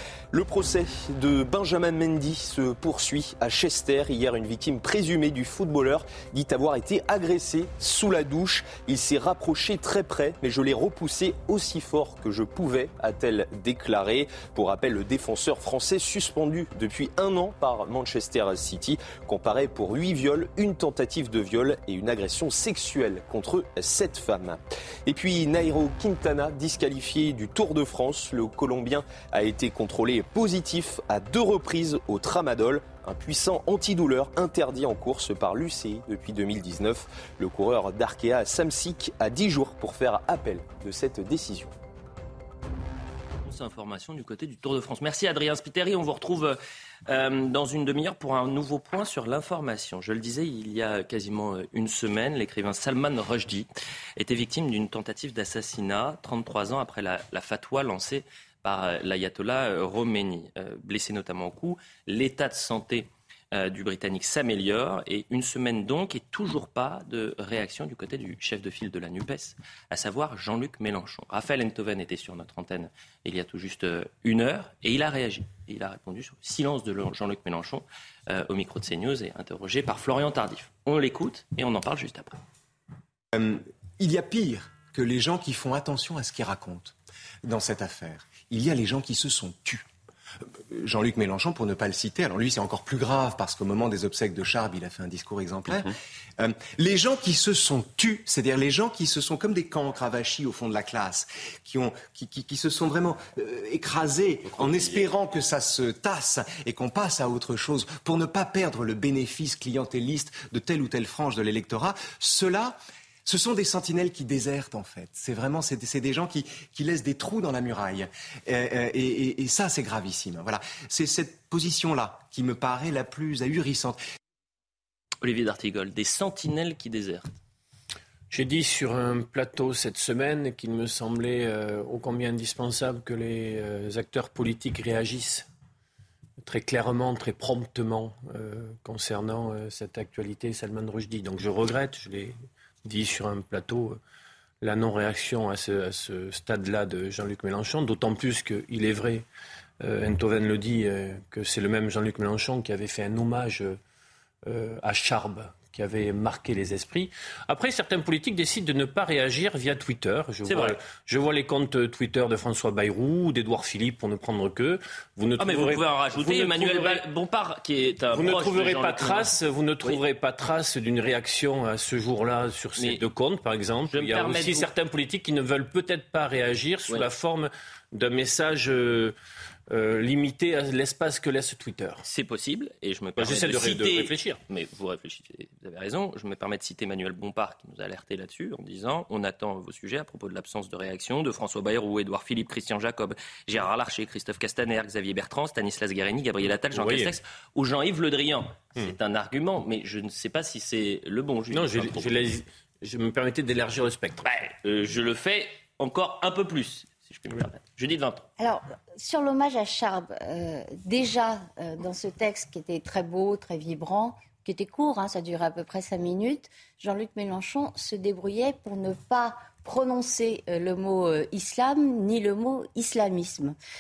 Le procès de Benjamin Mendy se poursuit à Chester. Hier, une victime présumée du footballeur dit avoir été agressée sous la douche. Il s'est rapproché très près, mais je l'ai repoussé aussi fort que je pouvais, a-t-elle déclaré. Pour rappel, le défenseur français suspendu depuis un an par Manchester City comparait pour huit viols, une tentative de viol et une agression sexuelle contre sept femmes. Et puis Nairo Quintana, disqualifié du Tour de France, le Colombien a été contrôlé positif à deux reprises au tramadol, un puissant antidouleur interdit en course par l'UCI depuis 2019. Le coureur d'Arkea Samsic a 10 jours pour faire appel de cette décision. Information du côté du Tour de France. Merci Adrien Spiteri. On vous retrouve euh, dans une demi-heure pour un nouveau point sur l'information. Je le disais, il y a quasiment une semaine, l'écrivain Salman Rushdie était victime d'une tentative d'assassinat 33 ans après la, la fatwa lancée par l'ayatollah Khomeini. Euh, blessé notamment au cou, l'état de santé euh, du Britannique s'améliore et une semaine donc et toujours pas de réaction du côté du chef de file de la NUPES, à savoir Jean-Luc Mélenchon. Raphaël Enthoven était sur notre antenne il y a tout juste euh, une heure et il a réagi. Il a répondu sur le silence de Jean-Luc Mélenchon euh, au micro de CNews et interrogé par Florian Tardif. On l'écoute et on en parle juste après. Euh, il y a pire que les gens qui font attention à ce qu'ils racontent dans cette affaire. Il y a les gens qui se sont tus. Jean-Luc Mélenchon, pour ne pas le citer, alors lui c'est encore plus grave parce qu'au moment des obsèques de Charb, il a fait un discours exemplaire. Euh, les gens qui se sont tus, c'est-à-dire les gens qui se sont comme des cancres avachis au fond de la classe, qui, ont, qui, qui, qui se sont vraiment euh, écrasés en espérant que ça se tasse et qu'on passe à autre chose pour ne pas perdre le bénéfice clientéliste de telle ou telle frange de l'électorat, cela ce sont des sentinelles qui désertent en fait. C'est vraiment c'est, c'est des gens qui, qui laissent des trous dans la muraille. Et, et, et, ça c'est gravissime. Voilà, c'est cette position-là qui me paraît la plus ahurissante. Olivier d'Artigol, des sentinelles qui désertent. J'ai dit sur un plateau cette semaine qu'il me semblait euh, ô combien indispensable que les euh, acteurs politiques réagissent très clairement, très promptement concernant cette actualité Salman Rushdie. Donc je regrette, je l'ai dit sur un plateau, la non-réaction à ce, stade-là de Jean-Luc Mélenchon, d'autant plus qu'il est vrai, Enthoven le dit, que c'est le même Jean-Luc Mélenchon qui avait fait un hommage à Charb qui avait marqué les esprits. Après, certains politiques décident de ne pas réagir via Twitter. Je, vois, je vois les comptes Twitter de François Bayrou, d'Edouard Philippe, pour ne prendre que. Vous ne ah, mais vous pouvez en rajouter Emmanuel Bompard, qui est un Vous ne trouverez pas trace, vous ne trouverez pas trace d'une réaction à ce jour-là sur ces deux comptes, par exemple. Il y a aussi certains politiques qui ne veulent peut-être pas réagir sous la forme d'un message. Euh, euh, limité à l'espace que laisse Twitter. C'est possible, et je me permets de, citer, réfléchir. Mais vous réfléchissez, vous avez raison. Je me permets de citer Emmanuel Bompard qui nous a alerté là-dessus en disant on attend vos sujets à propos de l'absence de réaction de François Bayrou, Édouard Philippe, Christian Jacob, Gérard Larcher, Christophe Castaner, Xavier Bertrand, Stanislas Guérini, Gabriel Attal, Jean Castex ou Jean-Yves Le Drian. Hmm. C'est un argument, mais je ne sais pas si c'est le bon. Non, je, je, me permettais d'élargir le spectre. Bah, euh, je le fais encore un peu plus si je peux me permettre. Je dis 20 ans. Alors, sur l'hommage à Charb, euh, déjà euh, dans ce texte qui était très beau, très vibrant, qui était court, hein, ça durait à peu près 5 minutes, Jean-Luc Mélenchon se débrouillait pour ne pas prononcer euh, le mot islam ni le mot islamisme.